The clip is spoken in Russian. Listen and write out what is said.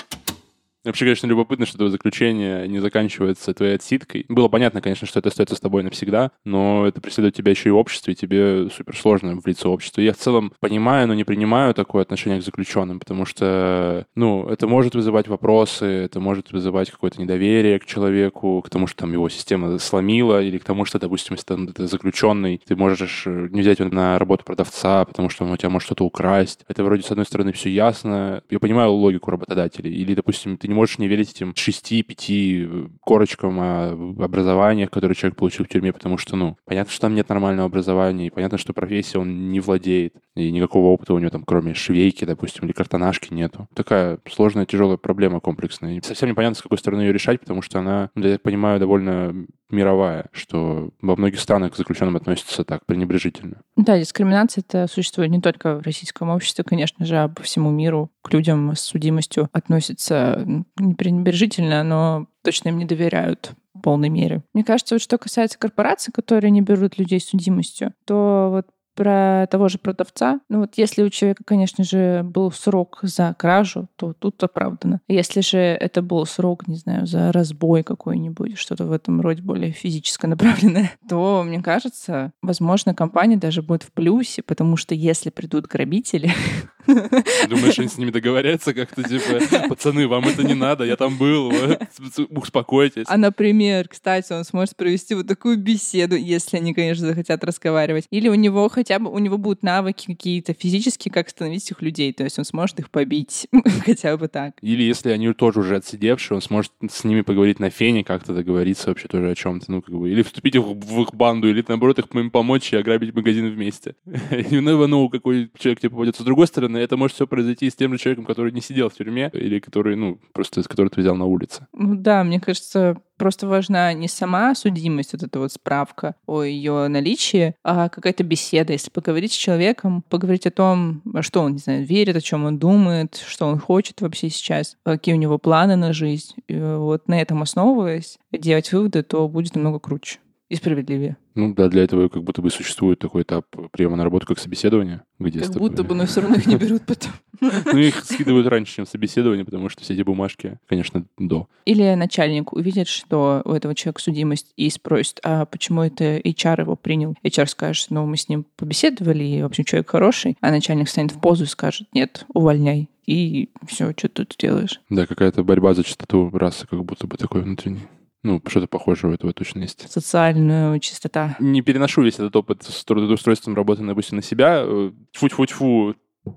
Вообще, конечно, любопытно, что твое заключение не заканчивается твоей отсидкой. Было понятно, конечно, что это остается с тобой навсегда, но это преследует тебя еще и в и тебе супер сложно влиться в общество. Я в целом понимаю, но не принимаю такое отношение к заключенным, потому что, ну, это может вызывать вопросы, это может вызывать какое-то недоверие к человеку, к тому, что там его система сломила, или к тому, что, допустим, если ты, ты заключенный, ты можешь э, не взять его на работу продавца, потому что он у тебя может что-то украсть. Это вроде, с одной стороны, все ясно. Я понимаю логику работодателей. Или, допустим, ты не можешь не верить этим 6-5 корочкам о образованиях, которые человек получил в тюрьме, потому что, ну, понятно, что там нет нормального образования, и понятно, что профессия он не владеет, и никакого опыта у него там, кроме швейки, допустим, или картонашки нету. Такая сложная, тяжелая проблема комплексная. И совсем непонятно, с какой стороны ее решать, потому что она, ну, я так понимаю, довольно мировая, что во многих странах к заключенным относятся так пренебрежительно. Да, дискриминация это существует не только в российском обществе, конечно же, а по всему миру к людям с судимостью относятся не пренебрежительно, но точно им не доверяют в полной мере. Мне кажется, вот что касается корпораций, которые не берут людей с судимостью, то вот про того же продавца. Ну вот если у человека, конечно же, был срок за кражу, то тут оправдано. Если же это был срок, не знаю, за разбой какой-нибудь, что-то в этом роде более физическое направленное, то, мне кажется, возможно, компания даже будет в плюсе, потому что если придут грабители, Думаешь, они с ними договорятся как-то, типа, пацаны, вам это не надо, я там был, успокойтесь. А, например, кстати, он сможет провести вот такую беседу, если они, конечно, захотят разговаривать. Или у него хотя бы, у него будут навыки какие-то физические, как остановить этих людей, то есть он сможет их побить, хотя бы так. Или если они тоже уже отсидевшие, он сможет с ними поговорить на фене, как-то договориться вообще тоже о чем-то, ну, как бы, или вступить в их банду, или, наоборот, их им помочь и ограбить магазин вместе. You never know, какой человек тебе попадется. С другой стороны, это может все произойти с тем же человеком, который не сидел в тюрьме, или который, ну, просто, который ты взял на улице. Ну да, мне кажется, просто важна не сама судимость, вот эта вот справка о ее наличии, а какая-то беседа. Если поговорить с человеком, поговорить о том, что он, не знаю, верит, о чем он думает, что он хочет вообще сейчас, какие у него планы на жизнь. И вот на этом основываясь, делать выводы, то будет намного круче и справедливее. Ну да, для этого как будто бы существует такой этап приема на работу, как собеседование. Где как будто бы, но все равно их не берут потом. Ну их скидывают раньше, чем собеседование, потому что все эти бумажки, конечно, до. Или начальник увидит, что у этого человека судимость, и спросит, а почему это HR его принял? HR скажет, ну мы с ним побеседовали, и, в общем, человек хороший, а начальник станет в позу и скажет, нет, увольняй и все, что ты тут делаешь. Да, какая-то борьба за чистоту расы, как будто бы такой внутренний. Ну, что-то похожее у этого точно есть. Социальная чистота. Не переношу весь этот опыт с трудоустройством работы, допустим, на себя. Тьфу-тьфу-тьфу,